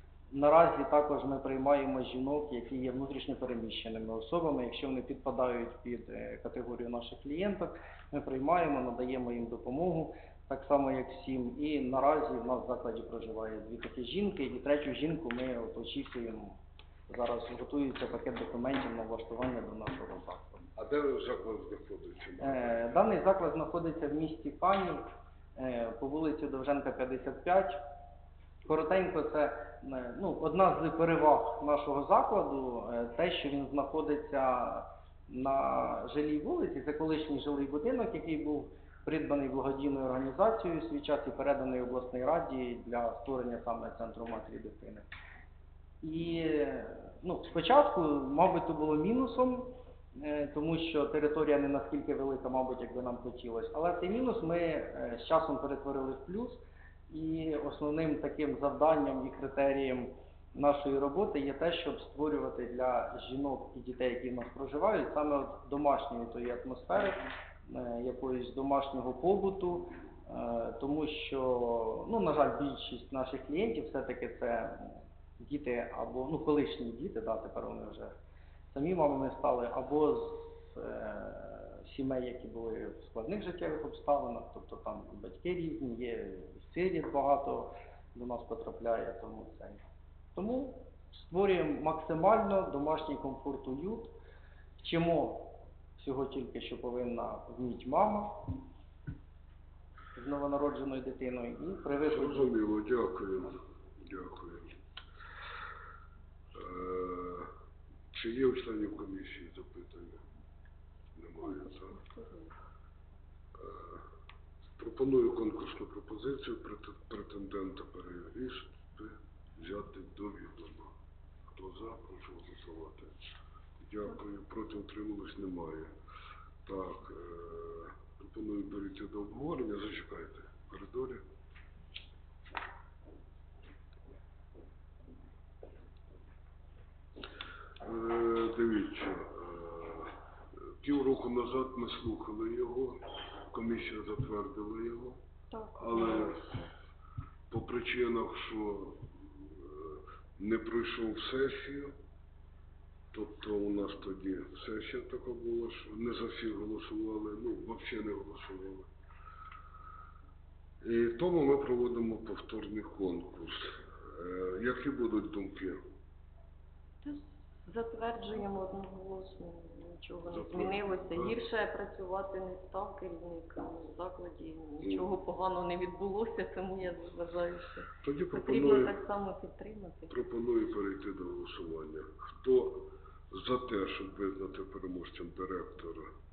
Наразі також ми приймаємо жінок, які є внутрішньо переміщеними особами. Якщо вони підпадають під е, категорію наших клієнток, ми приймаємо, надаємо їм допомогу, так само як всім. І наразі в нас в закладі проживає дві такі жінки, і третю жінку ми очікуємо. Зараз готується пакет документів на влаштування до нашого закладу. А де заклад знаходиться? Е, Даний заклад знаходиться в місті Канів е, по вулиці Довженка 55. Коротенько, це ну, одна з переваг нашого закладу, е, те, що він знаходиться на жилій вулиці. Це колишній жилий будинок, який був придбаний благодійною організацією свій час і переданий обласній раді для створення саме центру матері дитини. І е, ну, спочатку, мабуть, це було мінусом, е, тому що територія не наскільки велика, мабуть, як би нам хотілося. Але цей мінус ми е, з часом перетворили в плюс. І основним таким завданням і критерієм нашої роботи є те, щоб створювати для жінок і дітей, які в нас проживають, саме домашньої тої атмосфери, е, якоїсь домашнього побуту, е, тому що, ну, на жаль, більшість наших клієнтів все-таки це діти або ну, колишні діти, да, тепер вони вже самі мамами стали, або з е, сімей, які були в складних життєвих обставинах, тобто там батьки різні, є і багато до нас потрапляє, тому це. Тому створюємо максимально домашній комфорт, уют, вчимо всього тільки, що повинна вміти мама з новонародженою дитиною, і при Зрозуміло, дякую. Дякую. Е, Чи є у членів комісії запитання? Немає, так? Е, Пропоную конкурсну пропозицію претендента перевізти, взяти до відома. Хто за, прошу голосувати. Дякую. Проти утрималось немає. Так, е, пропоную перейти до обговорення. Зачекайте в коридорі. Е, Дивіться, е, півроку назад ми слухали його, комісія затвердила його, Так. але по причинах, що е, не пройшов сесію, тобто у нас тоді сесія така була, що не за всіх голосували, ну, взагалі не голосували. І тому ми проводимо повторний конкурс. Е, Які будуть думки? Та Затверджуємо одноголосно, нічого не Затверджуємо, змінилося. Гірше працювати не став керівник в закладі, нічого поганого не відбулося, тому я вважаю, що Тоді потрібно пропоную, так само підтримати. пропоную перейти до голосування. Хто за те, щоб визнати переможцем директора